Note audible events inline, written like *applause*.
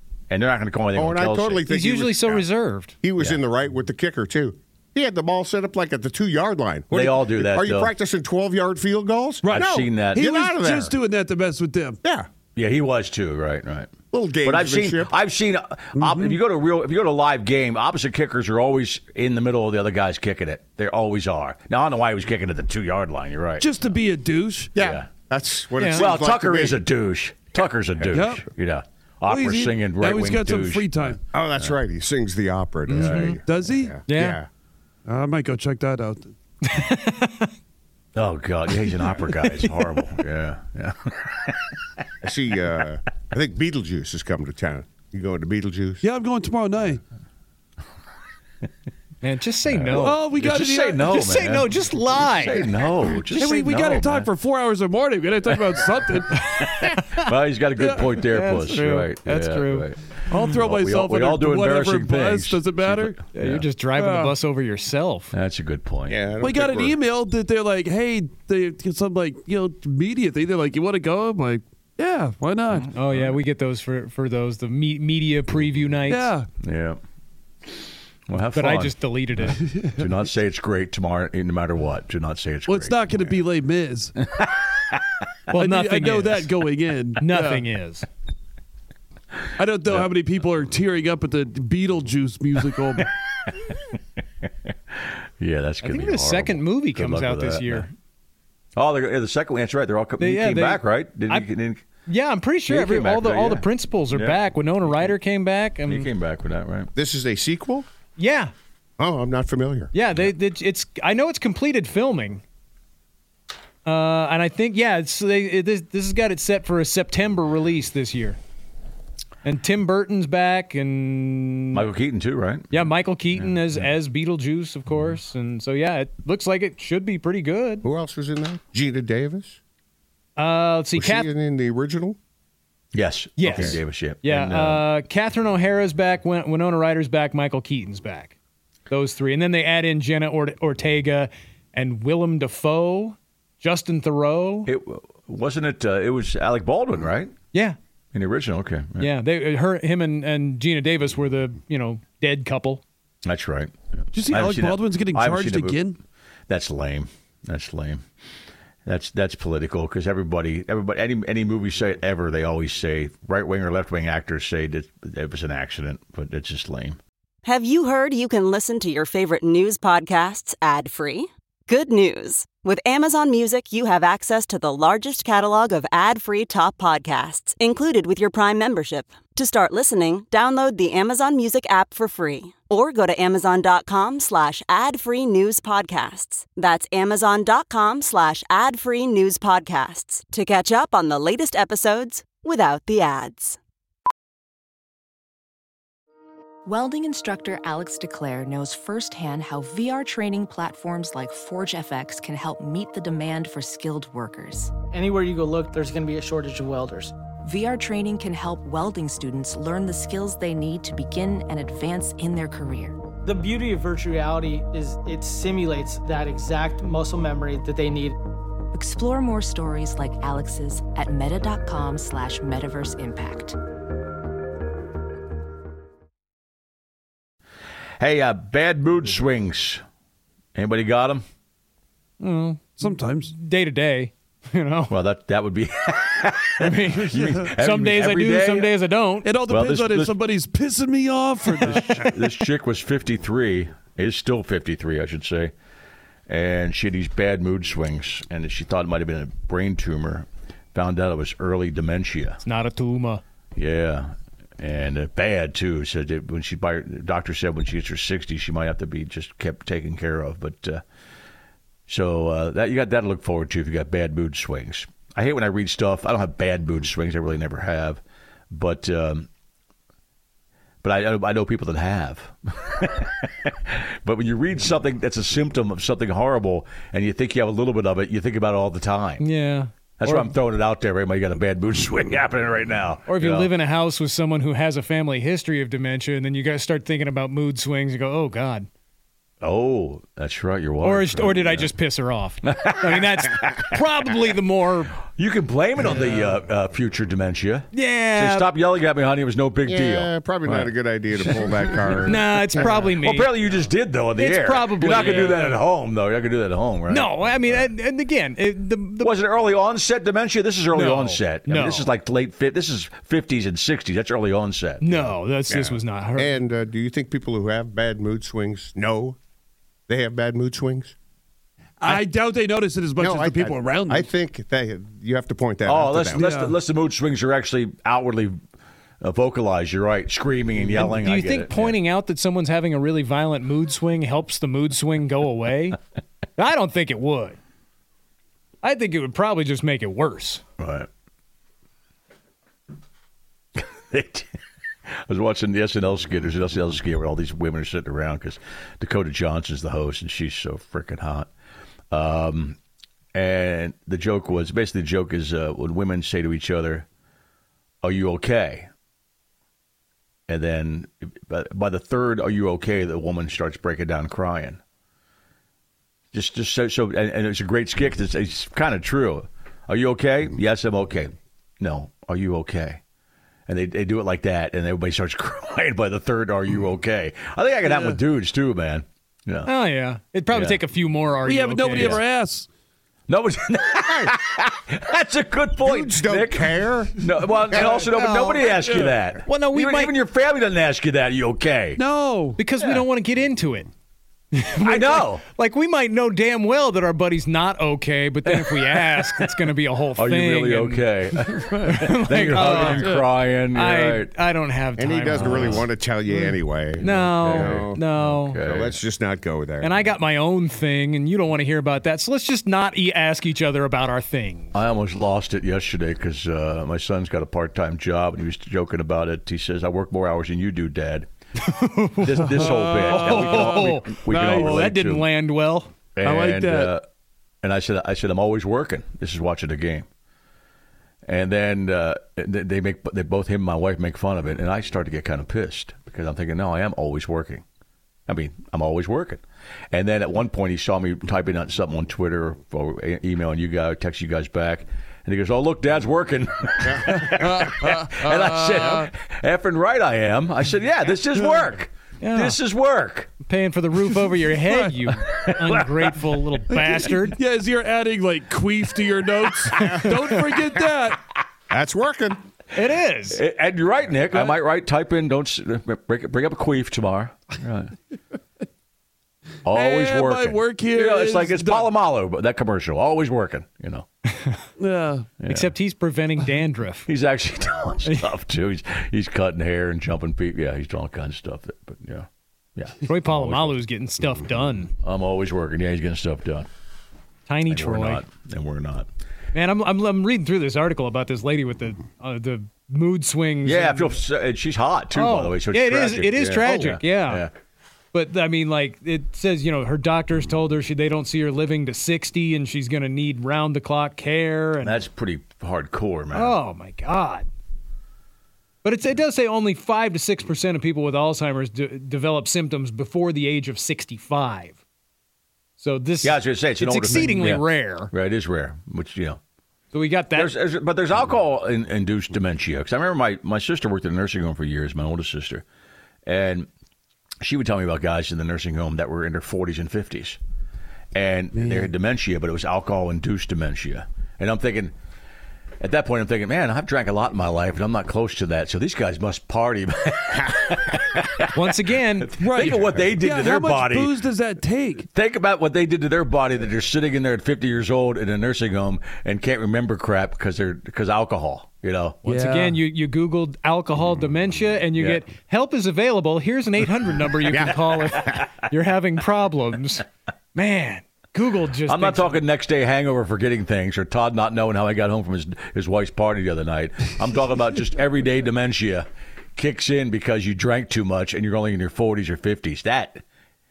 and they're not going to call anything. Oh, on and I Kelsey. totally think He's he usually was, so yeah. reserved. He was in the right with the kicker too. He had the ball set up like at the two yard line. What They are you- all do that, Are you though. practicing twelve yard field goals? Right. I've No, seen that. He Get was out of there. just doing that to mess with them. yeah, Yeah, he was too. Right, right. Little But I've seen, gamesmanship. I've seen. uh, Op, Mm-hmm. if you go to real, if you go to live game, opposite kickers are always in the middle of the other guys kicking it. They always are. Now I don't know why he was kicking at the two yard line. You're right. Just to be a douche. yeah. Yeah. That's what it Yeah. seems well, like to Tucker me. is a douche. Tucker's a douche. Yep. You know, Well, opera he's- he- singing, Now right he's wing got some douche. free time. Oh, that's right. He sings the opera. doesn't Mm-hmm. he? Does he? Yeah. yeah. I might go check that out. Oh God, yeah, he's an opera guy. *laughs* It's horrible. Yeah, yeah. I see. Uh, I think Beetlejuice has come to town. You going to Beetlejuice? Yeah, I'm going tomorrow night. Man, just say no. Well, Oh, we got to Oh, just say no. just say man. no. Just lie. Say *laughs* no. Just Hey, say we, we no, got to talk man. for four hours a morning. We got to talk *laughs* about something. Well, he's got a good point there, That's Puss. true. You're Right. That's yeah, true. Right. I'll throw Well, we all- myself we under all do whatever embarrassing bus. things. Does it matter? Yeah, You're just driving Yeah. the bus over yourself. That's a good point. I don't We got think an we're- email that they're like, "Hey, they some like you know media thing." They're like, "You want to go?" I'm like, "Yeah, why not?" Oh yeah, we get those for for those the me- media preview nights. Yeah, Yeah. Well, have But fun. I just deleted it. Do not say it's great tomorrow, eh, no matter what. Do not say it's well, great. it's not going to be *laughs* Les Mis. Well, I, nothing. I know is. that going in. *laughs* Nothing Yeah. is. I don't know how many people are tearing up at the *laughs* Beetlejuice musical. Yeah, that's I think going to be the horrible. second movie Good comes luck out with this that, year. man. Oh, they're, yeah, the second one. That's right. They're all co- They- he yeah, came they- back, right? Did I- he, didn't- Yeah, I'm pretty sure He every, came back all the for that, all the yeah. principals are Yeah. back. Winona Ryder came back. I he mean, came back with that, right? This is a sequel. yeah, Oh, I'm not familiar. yeah. They, they it's I know it's completed filming. Uh, and I think yeah, it's, they, it, this this has got it set for a September release this year. And Tim Burton's back, and Michael Keaton too, right? Yeah, Michael Keaton as as Beetlejuice, of course, and so yeah, it looks like it should be pretty good. Who else was in that? Gina Davis. Uh, let's see, Was Kath- she in, in the original? Yes. Yes. Okay, Davis. Yeah. yeah, And, uh, Catherine O'Hara's back, Win- Winona Ryder's back, Michael Keaton's back, those three, and then they add in Jenna or- Ortega and Willem Dafoe, Justin Thoreau. it wasn't it. Uh, it was Alec Baldwin, right? Yeah, In the original. Okay. Yeah. yeah, they her him and and Gina Davis were the you know dead couple. That's right. Did you see I haven't Alec seen that- Baldwin's getting I haven't seen charged that movie. again? That's lame. That's lame. That's that's political because everybody, everybody, any any movie say ever, they always say right wing or left wing actors say that it was an accident, but it's just lame. Have you heard you can listen to your favorite news podcasts ad free? Good news! With Amazon Music, you have access to the largest catalog of ad free top podcasts included with your Prime membership. To start listening, download the Amazon Music app for free or go to amazon.com slash ad free news podcasts. That's amazon.com slash ad free news podcasts to catch up on the latest episodes without the ads. Welding instructor Alex DeClaire knows firsthand how VR training platforms like ForgeFX can help meet the demand for skilled workers. Anywhere you go look, there's going to be a shortage of welders. VR training can help welding students learn the skills they need to begin and advance in their career. The beauty of virtual reality is it simulates that exact muscle memory that they need. Explore more stories like Alex's at meta.com slash metaverse impact. Hey, uh, bad mood swings. Anybody got them? Sometimes. Day to day, *laughs* you know. Well, that that would be. *laughs* I mean, some every- days I every do, day? some days I don't. It all Well, depends this- on if this- somebody's pissing me *laughs* off or *laughs* this chick was 53, is still 53, I should say, and she had these bad mood swings, and she thought it might have been a brain tumor. Found out it was early dementia. It's not a tumor. Yeah, and uh, bad too. Said that when she, by her, the doctor said when she gets her sixty, she might have to be just kept taken care of. But uh, so uh, that you got that to look forward to if you got bad mood swings. I hate when I read stuff. I don't have bad mood swings. I really never have, but um, but I know, I know people that have. *laughs* but when you read something that's a symptom of something horrible, and you think you have a little bit of it, you think about it all the time. Yeah. That's Or- why I'm throwing it out there. Everybody got a bad mood *laughs* swing happening right now. Or if you know? live in a house with someone who has a family history of dementia, and then you guys start thinking about mood swings and go, "Oh God," oh, that's right, your wife. or right, or did I yeah. just piss her off? I mean, that's probably the more. You can blame it on the uh, uh, future dementia. Yeah. Say, stop yelling at me, honey. It was no big Yeah, deal. probably Right. not a good idea to pull that *laughs* car. Nah, it's probably me. Well, apparently you just did though on the It's air. probably you're not gonna me. do that at home though. You're not gonna do that at home, right? no, I mean, and, and again, it, the, the Was it early onset dementia? This is early No. onset. I mean, No. this is like late fit. This is 50s and 60s. That's early onset. no, that's this was not her. And uh, do you think people who have bad mood swings know they have bad mood swings? I, doubt they notice it as much as the I- people I- around them. I think they, you have to point that out. Oh, to unless, them. unless, Yeah. unless the mood swings are actually outwardly uh, vocalized. You're right, screaming and And yelling. Mm-hmm. do I you get think it. pointing out that someone's having a really violent mood swing helps the mood swing go away? I don't think it would. I think it would probably just make it worse. Yeah. Right. *laughs* It- I was watching the SNL skit. There's an SNL skit where all these women are sitting around because Dakota Johnson's the host and she's so freaking hot. Um, and the joke was basically the joke is uh, when women say to each other, "Are you okay?" And then by, by the third, "Are you okay?" the woman starts breaking down crying. Just, just so, so and, and it's a great skit. 'cause It's, it's kind of true. Are you okay? Mm-hmm. Yes, I'm okay. No, are you okay? And they, they do it like that, and everybody starts *laughs* crying by the third, "Are you Mm-hmm. okay?" I think I can happen with dudes too, man. Yeah. Oh yeah, it'd probably Yeah. take a few more. Are Well, you yeah, but nobody okay? ever asks. Nobody. *laughs* That's a good point. Dudes don't Nick. *laughs* care. No, well, and also nobody, nobody asks you that. Well, no, we even, might- even your family doesn't ask you that. Are you okay? No. because we don't want to get into it. I know. Like we might know damn well that our buddy's not okay, but then if we ask, it's going to be a whole *laughs* Are thing. you really and *laughs* okay? then you're hugging and crying. You're uh, I right. I don't have time. and he doesn't for really this. want to tell you anyway. No, no. So let's just not go there. And I got my own thing, and you don't want to hear about that. So let's just not e- ask each other about our thing. I almost lost it yesterday because uh, my son's got a part-time job, and he was joking about it. He says, "I work more hours than you *laughs* do, Dad." this, this whole bit. that we can all- we- we can all Well, Nice. relate Oh, that didn't to. land well. And, I like that. Uh, and I said, I said, I'm always working. This is watching the game. And then uh, they they make they both him and my wife make fun of it, and I start to get kind of pissed because I'm thinking, no, I am always working. I mean, I'm always working. And then at one point, he saw me typing out something on Twitter or e- emailing you guys, text you guys back, and he goes, "Oh, look, Dad's working." *laughs* and I said, "Effing right, I am." I said, "Yeah, this is work. Yeah. This is work." Paying for the roof over your head, *laughs* you ungrateful little bastard. Yeah, as you're adding like queef to *laughs* your notes, don't forget that. That's working. It is. And you're right, Nick. I might write type in don't s- uh, break bring up a queef tomorrow. *laughs* Right. Always And my working. work here You know, it's like is it's done. Palomalo, but that commercial. Always working. You know, *laughs* Yeah. Except he's preventing *laughs* dandruff. he's actually doing stuff too. He's he's cutting hair and jumping people. Yeah, he's doing all kinds of stuff. That, but yeah, *laughs* yeah. Troy Polamalu's getting stuff done. I'm always working. Yeah, he's getting stuff done. Tiny And we're Troy. not. And we're not. Man, I'm, I'm I'm reading through this article about this lady with the uh, the mood swings. Yeah, I and- feel. so- And she's hot too, by Oh, the way. So it's yeah, it is- Tragic. it is Yeah. Oh, tragic, yeah. yeah. But I mean, like it says, you know, her doctors told her she they don't see her living to sixty, and she's gonna need round the clock care. And That's pretty hardcore, man. oh my god. But it's, it does say only five to six percent of people with Alzheimer's de- develop symptoms before the age of sixty-five. So this, Yeah, I was gonna say, it's an older thing, exceedingly yeah. rare. Right, it is rare, which you know. So we got that. There's, there's- but there's alcohol in, induced dementia. Because I remember my, my sister worked in a nursing home for years, my oldest sister. And she would tell me about guys in the nursing home that were in their 40s and 50s. And they had dementia, but it was alcohol induced dementia. And I'm thinking, at that point, I'm thinking, man, I've drank a lot in my life and I'm not close to that. So these guys must party. *laughs* Once again, Think of what they did Yeah, to their how much body. booze does that take? Think about what they did to their body that they're sitting in there at 50 years old in a nursing home and can't remember crap because they're because alcohol, you know. Once Yeah. again, you, you Googled alcohol dementia and you Yeah. get help is available. Here's an 800 number you can call if *laughs* you're having problems. Man, Google just. I'm not thinks- talking next day hangover forgetting things or *laughs* Todd not knowing how he got home from his his wife's party the other night. I'm talking about just everyday dementia. kicks in because you drank too much and you're only in your 40s or 50s. That